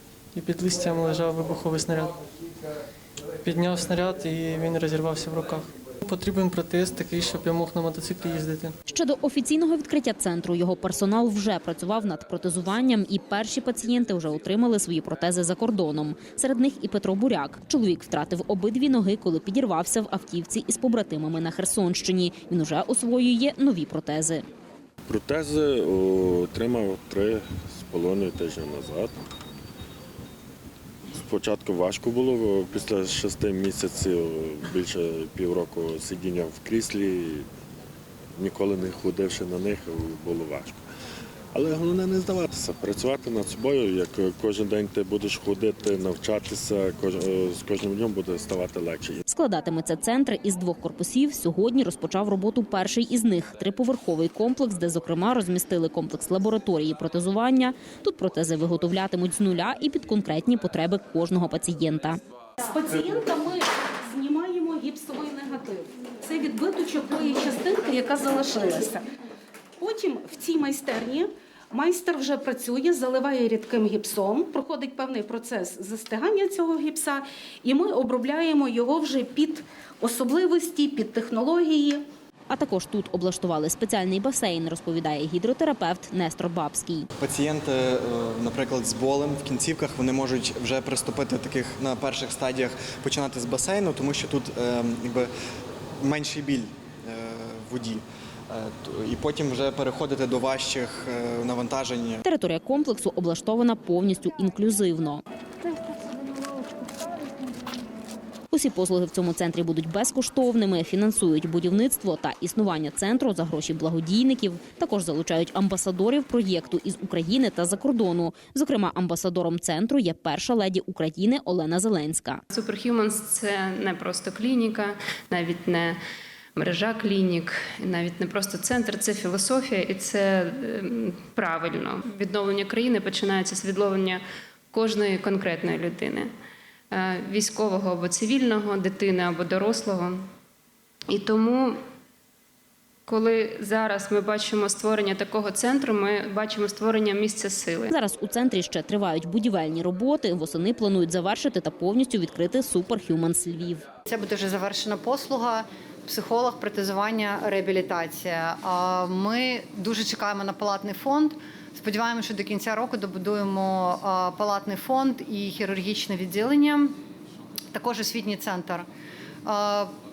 і під листям лежав вибуховий снаряд. Підняв снаряд і він розірвався в руках. Потрібен протез такий, щоб я мог на мотоциклі їздити. Ще до офіційного відкриття центру його персонал вже працював над протезуванням, і перші пацієнти вже отримали свої протези за кордоном. Серед них і Петро Буряк. Чоловік втратив обидві ноги, коли підірвався в автівці із побратимами на Херсонщині. Він уже освоює нові протези. Протези отримав три з половиною тижня назад. Спочатку важко було, після шести місяців, більше півроку сидіння в кріслі, ніколи не ходивши на них, було важко. Але головне не здаватися, працювати над собою, як кожен день ти будеш ходити, навчатися, кож- з кожним днем буде ставати легше. Складатиметься центр із двох корпусів. Сьогодні розпочав роботу перший із них триповерховий комплекс, де зокрема розмістили комплекс лабораторії протезування. Тут протези виготовлятимуть з нуля і під конкретні потреби кожного пацієнта. З пацієнта ми знімаємо гіпсовий негатив. Це відбиточок тої частинки, яка залишилася. Потім в цій майстерні майстер вже працює, заливає рідким гіпсом, проходить певний процес застигання цього гіпса, і ми обробляємо його вже під особливості, під технології. А також тут облаштували спеціальний басейн, розповідає гідротерапевт Нестор Бабський. Пацієнти, е, наприклад, з болем в кінцівках вони можуть вже приступити таких на перших стадіях починати з басейну, тому що тут е, якби менший біль е, в воді. Е, І потім вже переходити до важчих е, навантажень. Територія комплексу облаштована повністю інклюзивно. Усі послуги в цьому центрі будуть безкоштовними, фінансують будівництво та існування центру за гроші благодійників. Також залучають амбасадорів проєкту із України та за кордону. Зокрема, амбасадором центру є перша леді України Олена Зеленська. Superhumans – це не просто клініка, навіть не мережа клінік, і навіть не просто центр, це філософія, і це ем, правильно. Відновлення країни починається з відновлення кожної конкретної людини, Е, військового або цивільного, дитини або дорослого. І тому. Коли зараз ми бачимо створення такого центру, ми бачимо створення місця сили. Зараз у центрі ще тривають будівельні роботи. Восени планують завершити та повністю відкрити Superhumans Львів. Це буде вже завершена послуга. Психолог, протезування, реабілітація. Ми дуже чекаємо на палатний фонд. Сподіваємося, що до кінця року добудуємо палатний фонд і хірургічне відділення, також освітній центр.